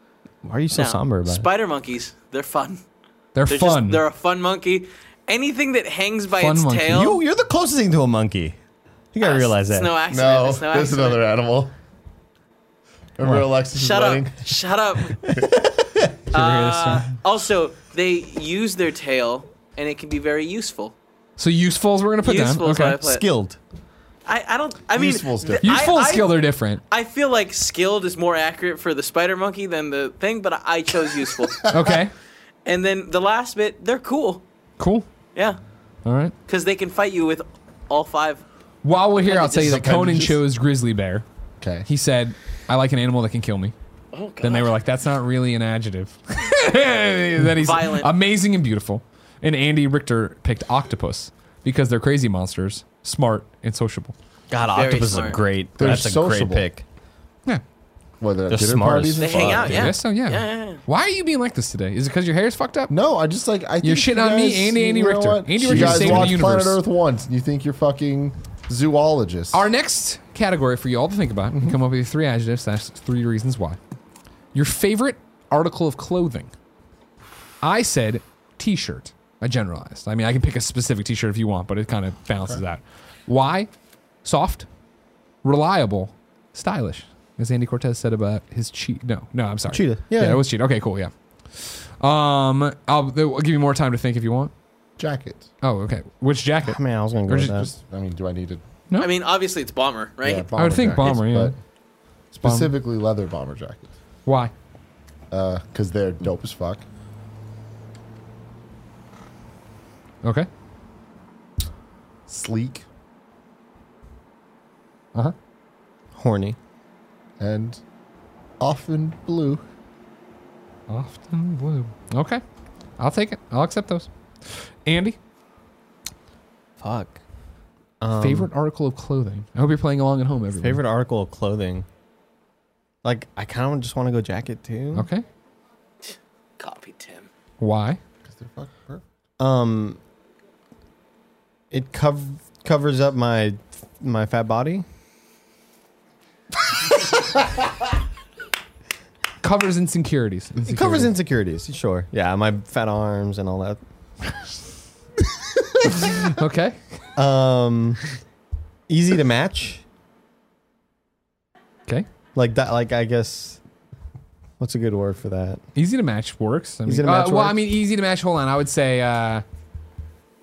Why are you so Now, somber about Spider monkeys, they're fun. They're, They're fun. Just, they're a fun monkey. Anything that hangs by Fun its monkey. it? tail. You, you're the closest thing to a monkey. You Uh, gotta realize that. It's no accident. No, it's no there's accident. another animal. Remember Alexis' Shut wedding? up. Shut up. Uh, also, they use their tail and it can be very useful. so usefuls we're gonna put Useful is what down. I Okay. put. Skilled. I, I don't. I mean, Useful's th- different. I- Useful and I- skilled are different. I feel like skilled is more accurate for the spider monkey than the thing, but I chose useful. Okay. and then the last bit, they're cool. cool. Yeah, All right. because they can fight you with all five. While we're here, I'll tell you that Conan Appendages. chose grizzly bear. Okay. He said, "I like an animal that can kill me." Oh, God. Then they were like, "That's not really an adjective." then he's Violent. amazing and beautiful. And Andy Richter picked octopus because they're crazy monsters, smart and sociable. God, Very octopuses are smart. great. They're That's a sociable. great pick. Yeah. What, they're at They're dinner smart parties as and They hang stuff? out, I yeah. guess so. Yeah. Yeah, yeah, yeah. Why are you being like this today? Is it because your hair is fucked up? No, I just like I. You're think shitting you on me guys- and Andy you know Richter. what? Andy you Richter's guys saving the watched universe. Planet Earth once. and You think you're fucking zoologists? Our next category for you all to think about: Mm-hmm. and come up with three adjectives slash three reasons why. Your favorite article of clothing. I said T-shirt. I generalized. I mean, I can pick a specific T-shirt if you want, but it kind of balances out. Why? Soft, reliable, stylish. As Andy Cortez said about his cheat. No, no, I'm sorry. Cheetah. Yeah, Yeah. it was cheetah. Okay, cool. Yeah. Um, I'll, I'll give you more time to think if you want. jackets. Oh, okay. Which jacket? Ah, Man, I was gonna go Or with just- that. Just, I mean, do I need to? I mean, obviously it's bomber, right? Yeah, I would think jackets, bomber, yeah. but Specifically, leather bomber jackets, Why? because they're dope as fuck. Okay. Sleek Uh huh. Horny. and often blue. Often blue. Okay. I'll take it. I'll accept those. Andy, Fuck. favorite article of clothing. I hope you're playing along at home, everyone. Favorite article of clothing. Like I kind of just want to go jacket too. Okay. Copy Tim. Why? 'Cause they're fucking perfect. Um, it cov- covers up my my fat body. Covers insecurities. It covers insecurities. Sure. Yeah, my fat arms and all that. Okay. Um, easy to match. Okay. Like that. Like I guess. What's a good word for that? Easy to match works. I mean, Easy to match uh, well, I works? mean, easy to match. Hold on, I would say, uh,